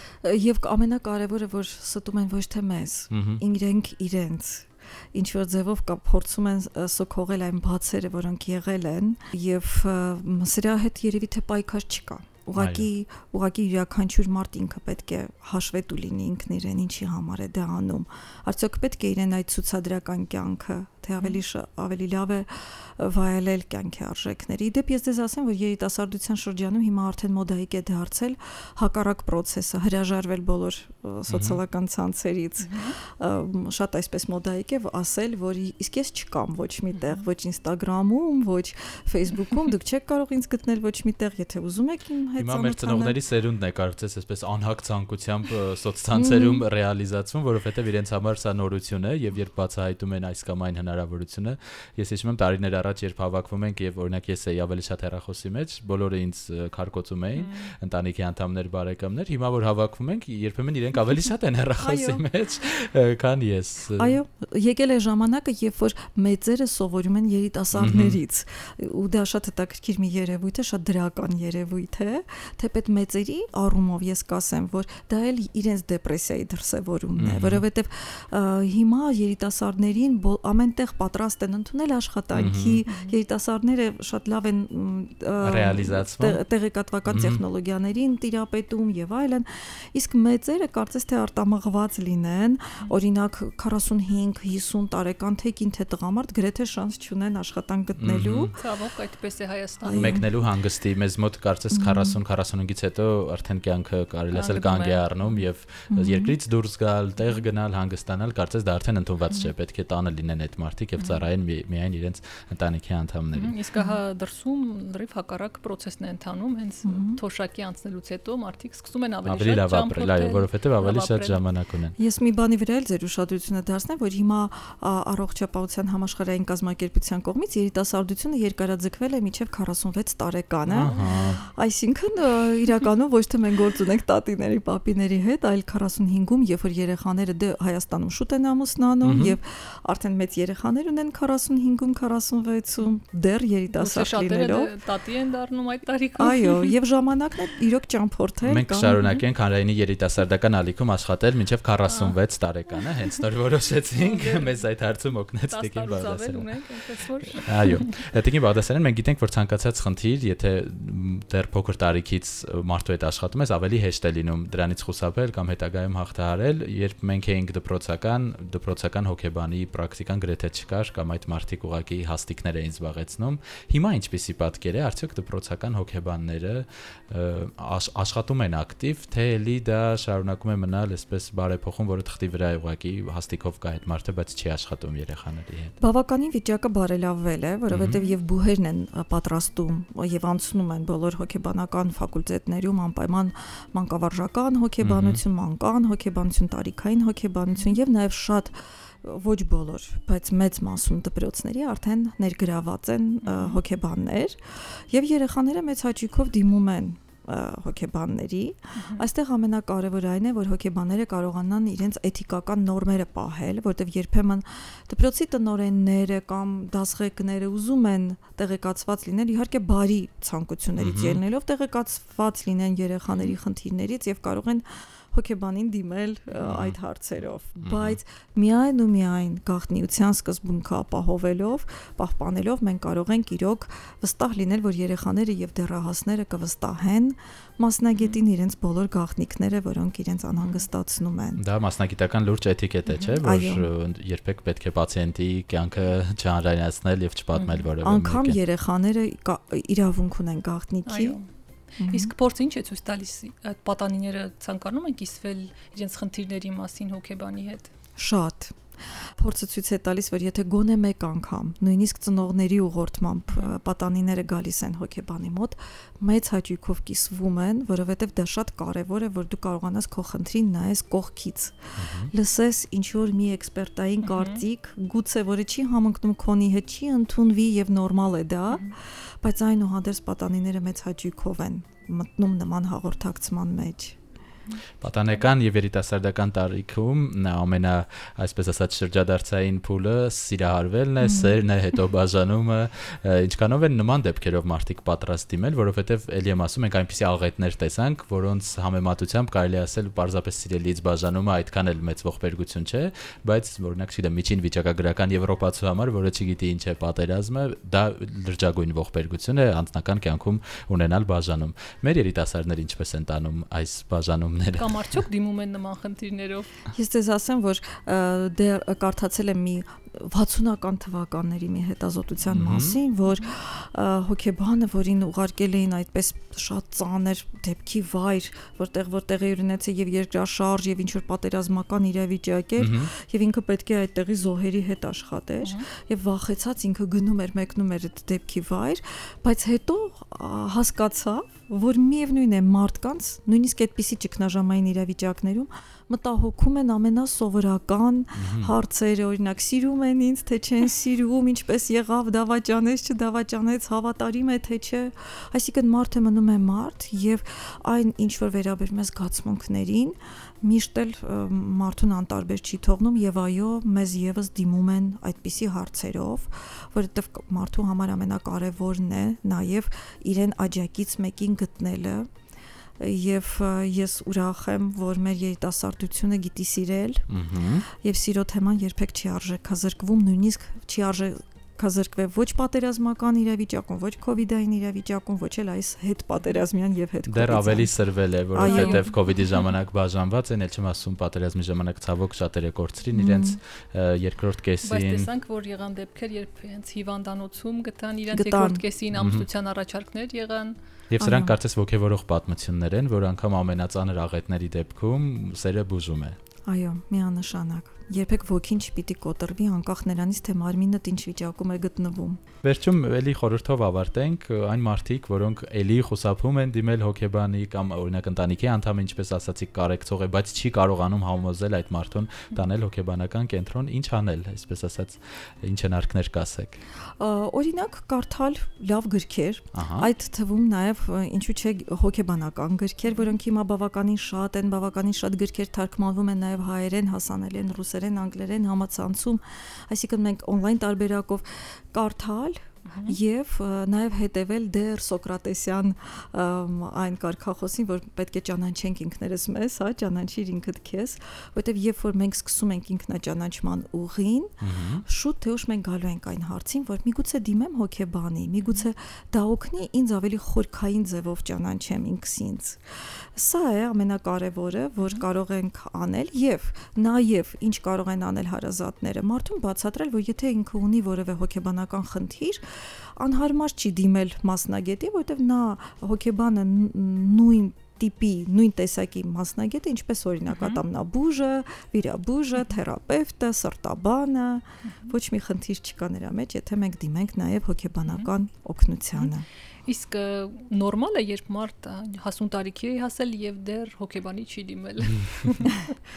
Եվ ամենակարևորը որ ստում են ոչ թե մեզ, իրենք իրենց ինչ որ ձևով կա փորձում են սոքողել այն բացերը, որոնք եղել են եւ սրա հետ երևի թե պայքար չկա ուղակի ուղակի յուրաքանչյուր մարդ ինքը պետք է հաշվետու լինի ինքն իրեն ինչի համար է դա անում արդյոք պետք է իրեն այդ ցուցադրական կյանքը թե ավելի ավելի լավ է վայելել կյանքի արժեքների։ Իդեպ ես դες ասեմ, որ երիտասարդության շրջանում հիմա արդեն մոդայիկ է դարձել հակառակ process-ը, հրաժարվել բոլոր սոցիալական ցանցերից։ Շատ այսպես մոդայիկ է ասել, որ իսկ ես չկամ ոչ միտեղ, ոչ Instagram-ում, ոչ Facebook-ում, դուք չեք կարող ինձ գտնել ոչ միտեղ, եթե ուզում եք իմ հետ Հիմա մեր ծնողների սերունդն է կարծես այսպես անհակ ցանկությամբ սոցցանցերում ռեալիզացվում, որովհետև իրենց համար սա նորություն է եւ երբ բացահայտում են այս կամ այն հնարավորությունը, ես հիշում եմ տարիներ առաջ երբ հավաքվում ենք եւ օրինակ ես էի ավելի շատ հեռախոսի մեջ, բոլորը ինձ քարկոծում էին, ընտանիքի անդամներ, բարեկամներ, հիմա որ հավաքվում ենք, երբեմն իրենք ավելի շատ են հեռախոսի մեջ, քան ես։ Այո, եկել է ժամանակը, երբ որ մեծերը սովորում են երիտասարդներից, ու դա շատ հետաքրքիր մի երևույթ է, շատ դրական երևույթ է, թեպետ մեծերի առումով ես կասեմ, որ դա էլ իրենց դեպրեսիայի դրսևորումն է, որովհետև հիմա երիտասարդներին ամենտեղ պատրաստ են ընդունել աշխատանքի երիտասարդները շատ լավ են ռեալիզացվում տեղեկատվական տեխնոլոգիաներին տիրապետում եւ այլն իսկ մեծերը կարծես թե արտամղված լինեն օրինակ 45-50 տարեկան թե կին թե տղամարդ գրեթե շանս չունեն աշխատանք գտնելու ցավոք այդպես է Հայաստանում մեկնելու հանգստի մեզ մոտ կարծես 40-45-ից հետո արդեն կյանքը կարելի ասել կանգ է առնում եւ երկրից դուրս գալ, տեղ գնալ, հանգստանալ, կարծես դա արդեն ընդունված չէ, պետք է տանը լինեն այդ մարդիկ եւ ծառայեն միայն իրենց ընտանիքի անդամներին։ Իսկ հա դրսում լրիվ հակառակ process-ն է ընթանում, հենց թոշակի անցնելուց հետո մարդիկ սկսում են ավելի շատ ապրել, այո, որովհետեւ ավելի շատ ժամանակ ունեն։ Ես մի բանի վրա էլ ձեր ուշադրությունը դարձնեմ, որ հիմա առողջապահության համաշխարհային կազմակերպության կողմից երիտասարդությունը երկարաձգվել է մինչև 46 տարեկանը։ Այսինքն իրականում ոչ թե մենք գործ ունենք տատիների, պապիների հետ, այլ 45-ում, երբ որ երեխաները դե Հայաստանում շուտ են ամուսնանում եւ արդեն մեծ երեխաներ ունեն 45-ում, 46-ում դեռ երիտասարդ լինելով տատի են դառնում այդ տարիքում։ Այո, եւ ժամանակն է իրոք ճամփորդել։ Մենք շարունակենք հանրայինի երիտասարդական ալիքում աշխատել մինչև 46 տարեկանը, հենց նոր որոշեցինք մեզ այդ հարցում օգնեց Տիկին Բաղդասարյանը։ Այո, Տիկին Բաղդասարյանը մենք գիտենք, որ ցանկացած խնդիր, եթե դեռ փոքր տարիքից մարդու հետ աշխատում ես, ավելի հեշտ է լինում դրանից խուսափել կամ հետագայում հաղթահարել, երբ մենք էինք դպրոցական, դպրոցական հոգեբանի պրակտիկան գրեթե չկար կամ այդ մարդիկ ուղակի հաստիկներ էին զբաղեցնում։ Հիմա ինչպեսի պատկեր է, արդյոք դպրոցական հոգեբանները աշխատում են ակտիվ, թե էլի դա շարունակում է մնալ այսպես բարեփոխում, որը թղթի վրա է ուղակի հաստիկով կա այդ մարդը, բայց չի աշխատում երեխաների հետ։ Բավականին վիճակը բարելավվել է, որովհետև եւ բուհերն են պատրաստում եւ անցնում են բոլոր հոգեբանական ֆակուլտետներում անպայման մանկավարժական հոգեբանություն, մանկան հոգեբանություն, տարիքային հոգեբանություն եւ նաեւ շատ ոչ բոլոր, բայց մեծ մասում դպրոցների արդեն ներգրաված են հոգեբաններ եւ երեխաները մեծ հաճույքով դիմում են հոգեբանների այստեղ ամենակարևորը այն է որ հոգեբանները կարողանան իրենց էթիկական նորմերը պահել որտեղ երբեմն դպրոցի տնօրենները կամ դասղեկները ուզում են տեղեկացված լինել իհարկե բարի ցանկություններից ելնելով տեղեկացված լինեն երեխաների խնդիրներից եւ կարող են հոգեբանին դիմել այդ հարցերով, բայց միայն ու միայն գաղտնիության սկզբունքը ապահովելով, պահպանելով մենք կարող ենք իրոք վստահ լինել, որ երեխաները եւ դեռահասները կվստահեն մասնագետին իրենց բոլոր գաղտնիքները, որոնք իրենց անհանգստացնում են։ Դա մասնագիտական լուրջ էթիկետ է, չէ՞, որ երբեք պետք է պացիենտի կյանքը չանրայնացնել եւ չպատմել որևէ մեկը։ Անկամ երեխաները իրավունք ունեն գաղտնիքի Իսկ փորձը ինչ է ցույց տալիս այդ պատանիները ցանկանում են կիսվել իրենց խնդիրների մասին հոգեբանի հետ։ Շատ փորձը ցույց է տալիս, որ եթե գոնե մեկ անգամ, նույնիսկ ծնողների ուղղորդմամբ պատանիները գալիս են հոգեբանի մոտ, մեծ հաճույքով կիսվում են, որովհետև դա շատ կարևոր է, որ դու կարողանաս քո խնդրին նայես կողքից։ Լսես ինչ որ մի էքսպերտային կարծիք, գուցե որը չի համընկնում քոնի հետ, չի ընդունվի եւ նորմալ է դա, բայց այնուհանդերձ պատանիները մեծ հաճույքով են մտնում նման հաղորդակցման մեջ։ Պատանեկան եւ երիտասարդական տարիքում ամենա, այսպես ասած, շրջադարձային փուլը սիրահարվելն է, սերն է, հետո բաժանումը, ինչքանով են նման դեպքերով մարդիկ պատրաստ դիմել, որովհետեւ ելի եմ ասում, մենք այնպիսի աղետներ տեսանք, որոնց համեմատությամբ կարելի ասել պարզապես սիրելիից բաժանումը այդքան էլ մեծ ողբերգություն չէ, բայց օրինակ, չգիտեմ, միջին վիճակագրական եվրոպացու համար, որը չգիտի ինչ է պատերազմը, դա լրջագույն ողբերգություն է անձնական կյանքում ունենալ բաժանում։ Մեր երիտասարդները ինչպես են տանում այս բաժանումները։ Կամ արդյոք դիմում են նման խնդիրներով։ Ես դες ասեմ, որ դեռ կարդացել եմ մի 60-ական թվականների մի հետազոտության մասին, որ հոկեբանը, որին ուղարկել էին այդպես շատ ծանր դեպքի վայր, որտեղ որտեղ է ունեցել եւ երկրաշարժ եւ ինչ որ պատերազմական իրավիճակ էր, եւ ինքը պետք է այդտեղի զոհերի հետ աշխատեր եւ վախեցած ինքը գնում էր, մեկնում էր այդ դեպքի վայր, բայց հետո հասկացավ, որ միևնույն է մարդկանց նույնիսկ այդպիսի ճգնաժամային իրավիճակներում մտահոգում են ամենասովորական հարցերը, օրինակ սիրում են ինձ, թե չեն սիրում, ինչպես եղավ, դավաճանեց, չդավաճանեց, հավատարիմ է թե չէ։ Այսինքն մարդը մնում է մարդ եւ այն ինչ որ վերաբերում է զգացմունքներին, միշտ էլ մարդուն անտարբեր չի թողնում եւ այո, մեզ եւս դիմում են այդպիսի հարցերով, որովհետեւ մարդու համար ամենակարևորն է նաեւ իրեն աջակից մեկին գտնելը եւ ես ուրախ եմ, որ մեր երիտասարդությունը գիտի սիրել։ Եվ սիրո թեման երբեք չի արժեքազրկվում, նույնիսկ չի արժե կազրկվե ոչ պատերազմական իրավիճակում, ոչ կ ូវ իդային իրավիճակում, ոչ էլ այս հետ պատերազմյան եւ հետ Դեռ ավելի սրվել է, որովհետեւ կ ូវ իդի ժամանակ բաժանված են, ել չեմ ասում պատերազմի ժամանակ ցավոք շատերը կորցրին իրենց երկրորդ կեսին։ Բայց տեսանք, որ եղան դեպքեր, երբ հենց հիվանդանոցում գտան իրենց երկրորդ կեսին ամուսնության առաջարկներ եղան Եվ սրանք կարծես ողջևորող պատմություններ են, որ անգամ ամենածանր աղետների դեպքում սերը բուժում է։ Այո, միանշանակ երբեք ոգին չպիտի կոտրվի անկախ նրանից թե մարմինդ ինչ վիճակում է գտնվում։ Վերջում էլի խորհրդով ավարտենք այն մարդիկ, որոնք էլի խուսափում են դիմել հոկեբանի կամ օրինակ ընտանիքի անդամ, ինչպես ասացի, կարեկցող է, բայց չի կարողանում համոզել այդ մարդուն տանել հոկեբանական կենտրոն, ինչ անել, այսպես ասած, ինչ հնարքներ կասեք։ Օրինակ կարդալ լավ գրքեր, այդ թվում նաև ինչու՞ չէ հոկեբանական գրքեր, որոնք հիմա բավականին շատ են, բավականին շատ գրքեր թարգմանվում են նաև հայերեն, հասանել են ռուսերեն ռուսերեն, անգլերեն համացանցում, այսինքն մենք on-line տարբերակով կարդալ եւ նաեւ հետեւել դեր Սոկրատեսյան այն կարգախոսին, որ պետք է ճանաչենք ինքներս մեզ, հա, ճանաչիր ինքդ քեզ, որովհետեւ երբ որ մենք սկսում ենք ինքնաճանաչման ուղին, շուտ թե ուշ մենք գալու ենք այն հարցին, որ միգուցե դիմեմ հոգեբանի, միգուցե դա օգնի ինձ ավելի խորքային ձևով ճանաչեմ ինքս ինձ։ Սա է ամենակարևորը, որ կարող ենք անել եւ նաեւ ինչ կարող են անել հարազատները, մարդուն բացատրել, որ եթե ինքը ունի որևէ հոգեբանական խնդիր, անհարմար չի դիմել մասնագետի, որովհետև նա հոգեբանը նույն տիպի նույն տեսակի մասնագետը, ինչպես օրինակ ատամնաբուժը, վիրաբուժը, թերապևտը, սրտաբանը, ոչ մի խնդիր չկա նրա մեջ, եթե մենք դիմենք նաև հոգեբանական օգնությանը։ Իսկ նորմալ է, երբ մարդ հասուն տարիքի է հասել եւ դեռ հոգեբանի չի դիմել։